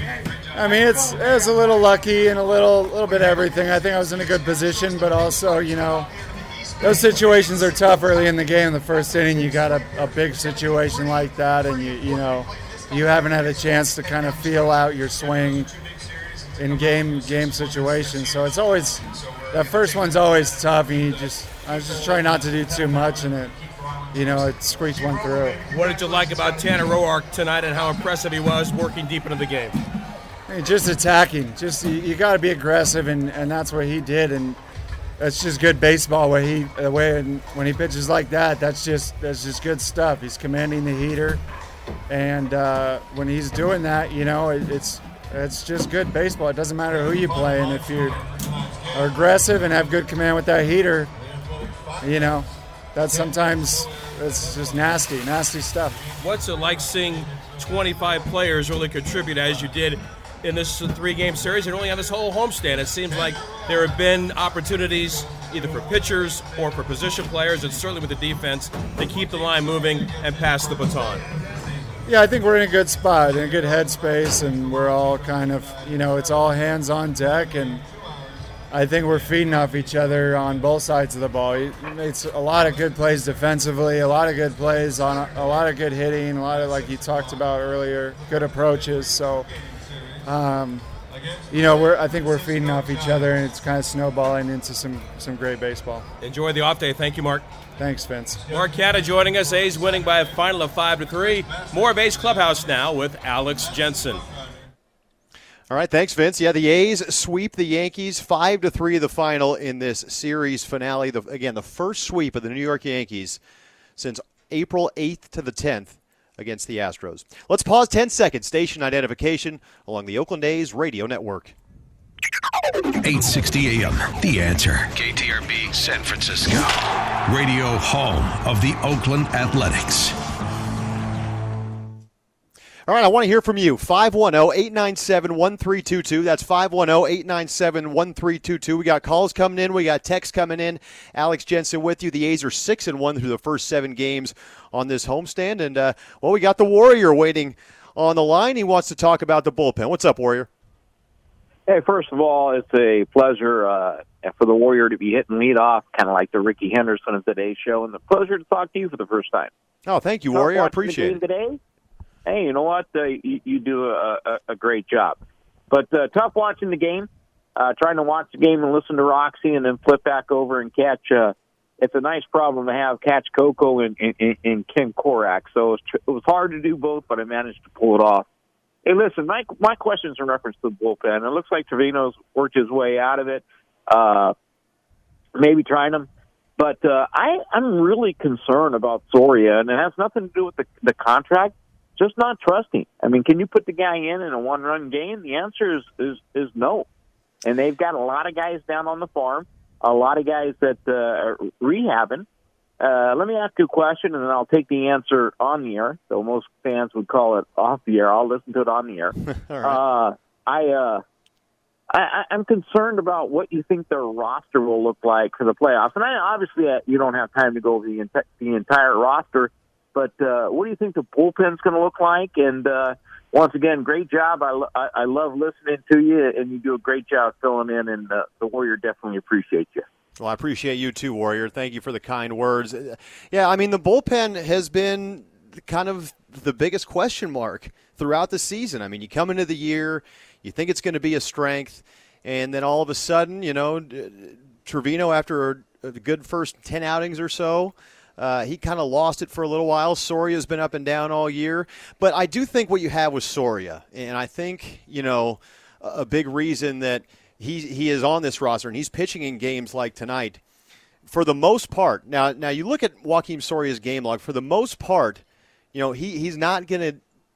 I mean, it's it was a little lucky and a little little bit everything. I think I was in a good position, but also, you know, those situations are tough early in the game. The first inning, you got a, a big situation like that, and you you know, you haven't had a chance to kind of feel out your swing in game game situations. So it's always that first one's always tough, and you just I was just trying not to do too much, and it you know, it squeaks one through. What did you like about Tanner Roark tonight and how impressive he was working deep into the game? just attacking. Just you, you got to be aggressive, and, and that's what he did. And that's just good baseball. Where he the way when he pitches like that, that's just that's just good stuff. He's commanding the heater, and uh, when he's doing that, you know, it, it's it's just good baseball. It doesn't matter who you play, and if you are aggressive and have good command with that heater, you know, that's sometimes it's just nasty, nasty stuff. What's it like seeing 25 players really contribute as you did in this three-game series and only on this whole homestand? It seems like there have been opportunities either for pitchers or for position players, and certainly with the defense to keep the line moving and pass the baton. Yeah, I think we're in a good spot, in a good headspace, and we're all kind of, you know, it's all hands on deck, and I think we're feeding off each other on both sides of the ball. It's a lot of good plays defensively, a lot of good plays on a, a lot of good hitting, a lot of like you talked about earlier, good approaches. So, um, you know, we're I think we're feeding off each other, and it's kind of snowballing into some some great baseball. Enjoy the off day. Thank you, Mark. Thanks, Vince. Mark Canha joining us. A's winning by a final of five to three. More of A's Clubhouse now with Alex Jensen. All right, thanks, Vince. Yeah, the A's sweep the Yankees five to three. The final in this series finale. The, again, the first sweep of the New York Yankees since April eighth to the tenth against the Astros. Let's pause 10 seconds. Station identification along the Oakland A's radio network. 860 AM. The answer. KTRB San Francisco. Radio home of the Oakland Athletics. All right, I want to hear from you. 510 897 1322. That's 510 897 1322. We got calls coming in. We got texts coming in. Alex Jensen with you. The A's are 6 and 1 through the first seven games on this homestand. And, uh, well, we got the Warrior waiting on the line. He wants to talk about the bullpen. What's up, Warrior? Hey, first of all, it's a pleasure uh, for the Warrior to be hitting lead off, kind of like the Rickey Henderson of today's show, and the pleasure to talk to you for the first time. Oh, thank you, Warrior. I appreciate it. Today, hey, you know what? Uh, you, you, do a, a, a, great job. But uh, tough watching the game, uh, trying to watch the game and listen to Roxy, and then flip back over and catch. Uh, it's a nice problem to have. Catch Coco and, and, and Ken Korach. So it was, it was hard to do both, but I managed to pull it off. Hey, listen, my my question's in reference to the bullpen. It looks like Trivino's worked his way out of it. Uh, maybe trying him. But uh, I, I'm really concerned about Soria, and it has nothing to do with the, the contract. Just not trusting. I mean, can you put the guy in in a one-run game? The answer is is is no. And they've got a lot of guys down on the farm, a lot of guys that uh, are rehabbing. Uh, let me ask you a question, and then I'll take the answer on the air. So most fans would call it off the air. I'll listen to it on the air. uh, I, uh, I, I'm concerned about what you think their roster will look like for the playoffs. And I, obviously, uh, you don't have time to go over the, ent- the entire roster. But uh, what do you think the bullpen's going to look like? And uh, once again, great job. I, lo- I, I love listening to you, and you do a great job filling in. And uh, the Warrior definitely appreciates you. Well, I appreciate you too, Warrior. Thank you for the kind words. Yeah, I mean, the bullpen has been kind of the biggest question mark throughout the season. I mean, you come into the year, you think it's going to be a strength, and then all of a sudden, you know, Trivino, after a, good first 10 outings or so, uh, he kind of lost it for a little while. Soria's been up and down all year. But I do think what you have with Soria, and I think, you know, a big reason that – he he is on this roster and he's pitching in games like tonight. For the most part, now now you look at Joakim Soria's game log. For the most part, you know he he's not going to